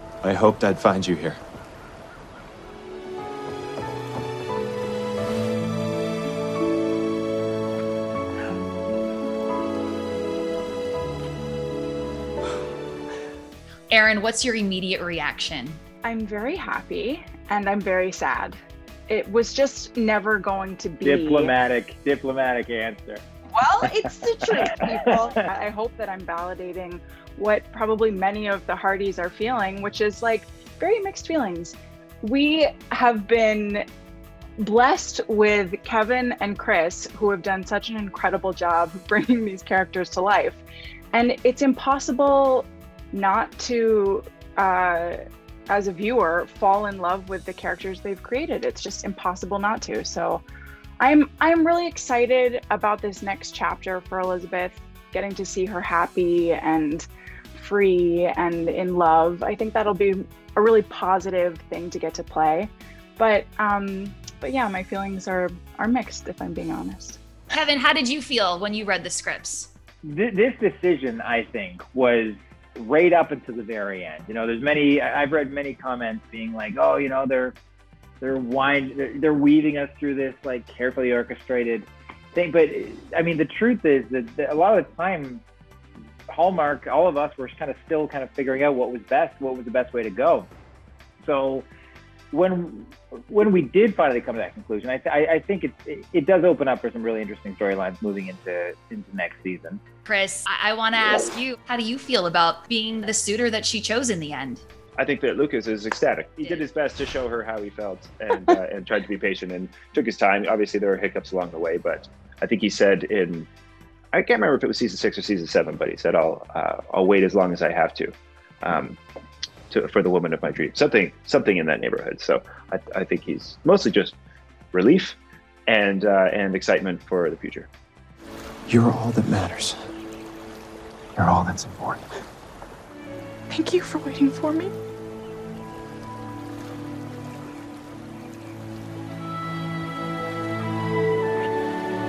I hope Dad finds you here. Erin, what's your immediate reaction? I'm very happy and I'm very sad. It was just never going to be diplomatic, diplomatic answer. Well, it's the truth, people. I hope that I'm validating what probably many of the Hearties are feeling, which is like very mixed feelings. We have been blessed with Kevin and Chris, who have done such an incredible job bringing these characters to life. And it's impossible not to, uh, as a viewer, fall in love with the characters they've created. It's just impossible not to. So I'm I'm really excited about this next chapter for Elizabeth, getting to see her happy and free and in love. I think that'll be a really positive thing to get to play. But um, but yeah, my feelings are are mixed if I'm being honest. Kevin, how did you feel when you read the scripts? This decision, I think, was right up until the very end. You know, there's many. I've read many comments being like, "Oh, you know, they're they're wind they're, they're weaving us through this like carefully orchestrated thing." But I mean, the truth is that a lot of the time, Hallmark, all of us were kind of still kind of figuring out what was best, what was the best way to go. So when when we did finally come to that conclusion, I, th- I, I think it, it, it does open up for some really interesting storylines moving into into next season. Chris, I, I want to ask you, how do you feel about being the suitor that she chose in the end? I think that Lucas is ecstatic. He did his best to show her how he felt and uh, and tried to be patient and took his time. Obviously, there were hiccups along the way, but I think he said in I can't remember if it was season six or season seven, but he said I'll uh, I'll wait as long as I have to. Um, to, for the woman of my dreams. Something something in that neighborhood. So I, I think he's mostly just relief and uh, and excitement for the future. You're all that matters. You're all that's important. Thank you for waiting for me.